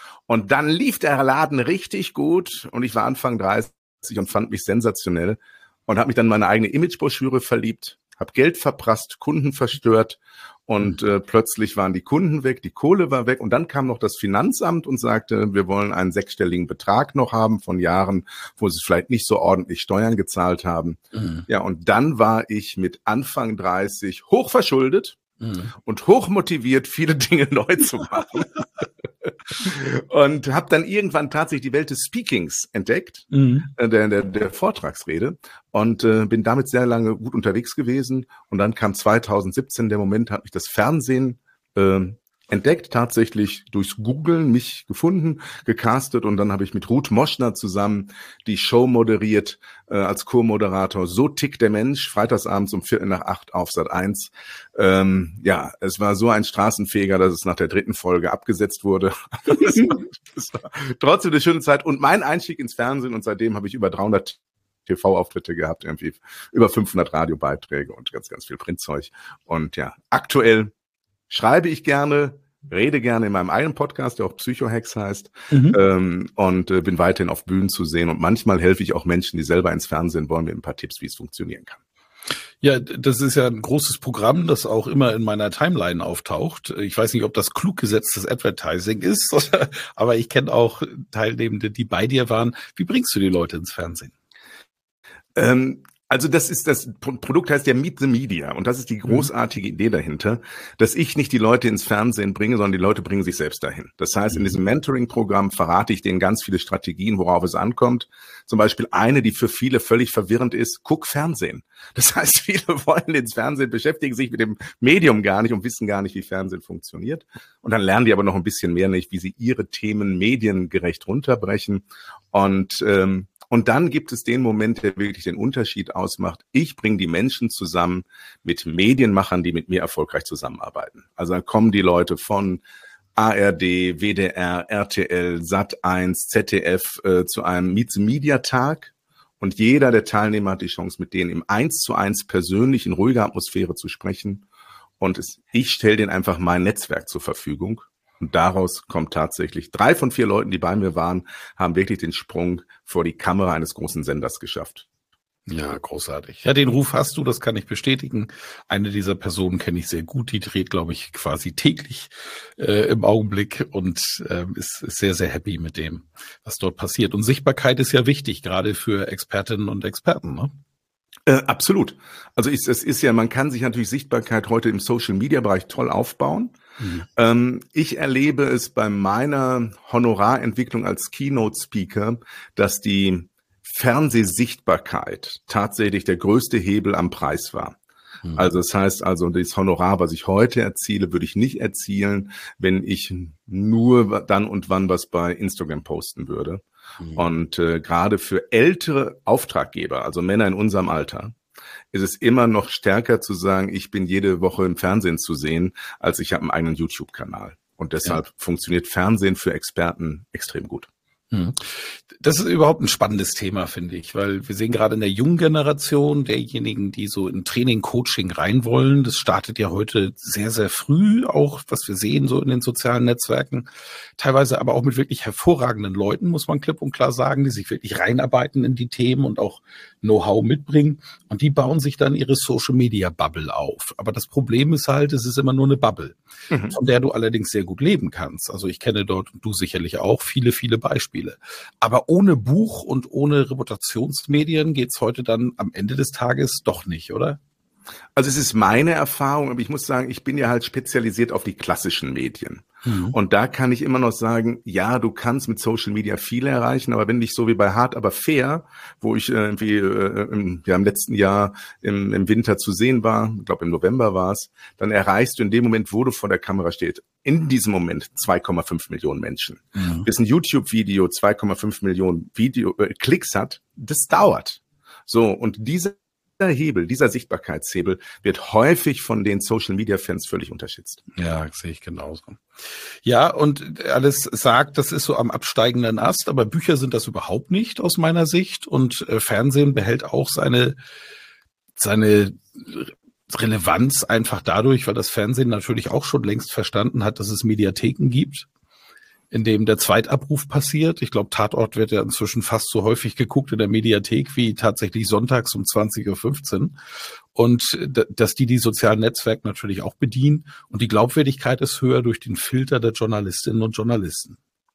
Und dann lief der Laden richtig gut und ich war Anfang 30 und fand mich sensationell und habe mich dann in meine eigene Imagebroschüre verliebt, habe Geld verprasst, Kunden verstört und äh, plötzlich waren die Kunden weg, die Kohle war weg und dann kam noch das Finanzamt und sagte, wir wollen einen sechsstelligen Betrag noch haben von Jahren, wo sie vielleicht nicht so ordentlich Steuern gezahlt haben. Mhm. Ja, und dann war ich mit Anfang 30 hochverschuldet mhm. und hochmotiviert, viele Dinge neu zu machen. Und habe dann irgendwann tatsächlich die Welt des Speakings entdeckt, mhm. äh, der, der, der Vortragsrede und äh, bin damit sehr lange gut unterwegs gewesen. Und dann kam 2017 der Moment, hat mich das Fernsehen äh, entdeckt, tatsächlich durchs Googlen mich gefunden, gecastet und dann habe ich mit Ruth Moschner zusammen die Show moderiert äh, als Co-Moderator. So tickt der Mensch, freitagsabends um Viertel nach acht auf Sat 1. Ähm, ja, es war so ein Straßenfeger, dass es nach der dritten Folge abgesetzt wurde. das, war, das war trotzdem eine schöne Zeit und mein Einstieg ins Fernsehen und seitdem habe ich über 300 TV-Auftritte gehabt, irgendwie über 500 Radiobeiträge und ganz, ganz viel Printzeug. Und ja, aktuell schreibe ich gerne, rede gerne in meinem eigenen Podcast, der auch Psychohex heißt, mhm. ähm, und äh, bin weiterhin auf Bühnen zu sehen. Und manchmal helfe ich auch Menschen, die selber ins Fernsehen wollen, mit ein paar Tipps, wie es funktionieren kann. Ja, das ist ja ein großes Programm, das auch immer in meiner Timeline auftaucht. Ich weiß nicht, ob das klug gesetztes Advertising ist, aber ich kenne auch Teilnehmende, die bei dir waren. Wie bringst du die Leute ins Fernsehen? Ähm, also das ist das Produkt heißt ja Meet the Media und das ist die mhm. großartige Idee dahinter, dass ich nicht die Leute ins Fernsehen bringe, sondern die Leute bringen sich selbst dahin. Das heißt, in mhm. diesem Mentoring-Programm verrate ich denen ganz viele Strategien, worauf es ankommt. Zum Beispiel eine, die für viele völlig verwirrend ist, guck Fernsehen. Das heißt, viele wollen ins Fernsehen, beschäftigen sich mit dem Medium gar nicht und wissen gar nicht, wie Fernsehen funktioniert. Und dann lernen die aber noch ein bisschen mehr nicht, wie sie ihre Themen mediengerecht runterbrechen. Und ähm, und dann gibt es den Moment, der wirklich den Unterschied ausmacht. Ich bringe die Menschen zusammen mit Medienmachern, die mit mir erfolgreich zusammenarbeiten. Also dann kommen die Leute von ARD, WDR, RTL, Sat1, ZDF äh, zu einem Meets Media Tag. Und jeder der Teilnehmer hat die Chance, mit denen im Eins zu eins persönlich in ruhiger Atmosphäre zu sprechen. Und es, ich stelle denen einfach mein Netzwerk zur Verfügung. Und daraus kommt tatsächlich, drei von vier Leuten, die bei mir waren, haben wirklich den Sprung vor die Kamera eines großen Senders geschafft. Ja, großartig. Ja, den Ruf hast du, das kann ich bestätigen. Eine dieser Personen kenne ich sehr gut, die dreht, glaube ich, quasi täglich äh, im Augenblick und äh, ist, ist sehr, sehr happy mit dem, was dort passiert. Und Sichtbarkeit ist ja wichtig, gerade für Expertinnen und Experten. Ne? Äh, absolut. Also es ist ja, man kann sich natürlich Sichtbarkeit heute im Social-Media-Bereich toll aufbauen. Mhm. Ähm, ich erlebe es bei meiner Honorarentwicklung als Keynote-Speaker, dass die Fernsehsichtbarkeit tatsächlich der größte Hebel am Preis war. Mhm. Also das heißt also, das Honorar, was ich heute erziele, würde ich nicht erzielen, wenn ich nur dann und wann was bei Instagram posten würde. Mhm. Und äh, gerade für ältere Auftraggeber, also Männer in unserem Alter, ist es immer noch stärker zu sagen, ich bin jede Woche im Fernsehen zu sehen, als ich habe einen eigenen YouTube-Kanal. Und deshalb ja. funktioniert Fernsehen für Experten extrem gut. Hm. Das ist überhaupt ein spannendes Thema, finde ich, weil wir sehen gerade in der jungen Generation derjenigen, die so in Training, Coaching rein wollen. Das startet ja heute sehr, sehr früh, auch was wir sehen so in den sozialen Netzwerken. Teilweise aber auch mit wirklich hervorragenden Leuten, muss man klipp und klar sagen, die sich wirklich reinarbeiten in die Themen und auch Know-how mitbringen. Und die bauen sich dann ihre Social Media Bubble auf. Aber das Problem ist halt, es ist immer nur eine Bubble, mhm. von der du allerdings sehr gut leben kannst. Also ich kenne dort, und du sicherlich auch, viele, viele Beispiele. Beispiele. Aber ohne Buch und ohne Reputationsmedien geht's heute dann am Ende des Tages doch nicht, oder? Also es ist meine Erfahrung, aber ich muss sagen, ich bin ja halt spezialisiert auf die klassischen Medien. Mhm. Und da kann ich immer noch sagen, ja, du kannst mit Social Media viel erreichen, aber wenn dich so wie bei Hart aber fair, wo ich äh, irgendwie äh, im, ja, im letzten Jahr im, im Winter zu sehen war, ich glaube im November war es, dann erreichst du in dem Moment, wo du vor der Kamera stehst, in diesem Moment 2,5 Millionen Menschen. Mhm. Bis ein YouTube-Video 2,5 Millionen Video äh, Klicks hat, das dauert. So, und diese dieser Hebel, dieser Sichtbarkeitshebel wird häufig von den Social Media Fans völlig unterschätzt. Ja, sehe ich genauso. Ja, und alles sagt, das ist so am absteigenden Ast, aber Bücher sind das überhaupt nicht aus meiner Sicht und äh, Fernsehen behält auch seine, seine Relevanz einfach dadurch, weil das Fernsehen natürlich auch schon längst verstanden hat, dass es Mediatheken gibt in dem der Zweitabruf passiert. Ich glaube, Tatort wird ja inzwischen fast so häufig geguckt in der Mediathek wie tatsächlich sonntags um 20.15 Uhr. Und dass die die sozialen Netzwerke natürlich auch bedienen. Und die Glaubwürdigkeit ist höher durch den Filter der Journalistinnen und Journalisten.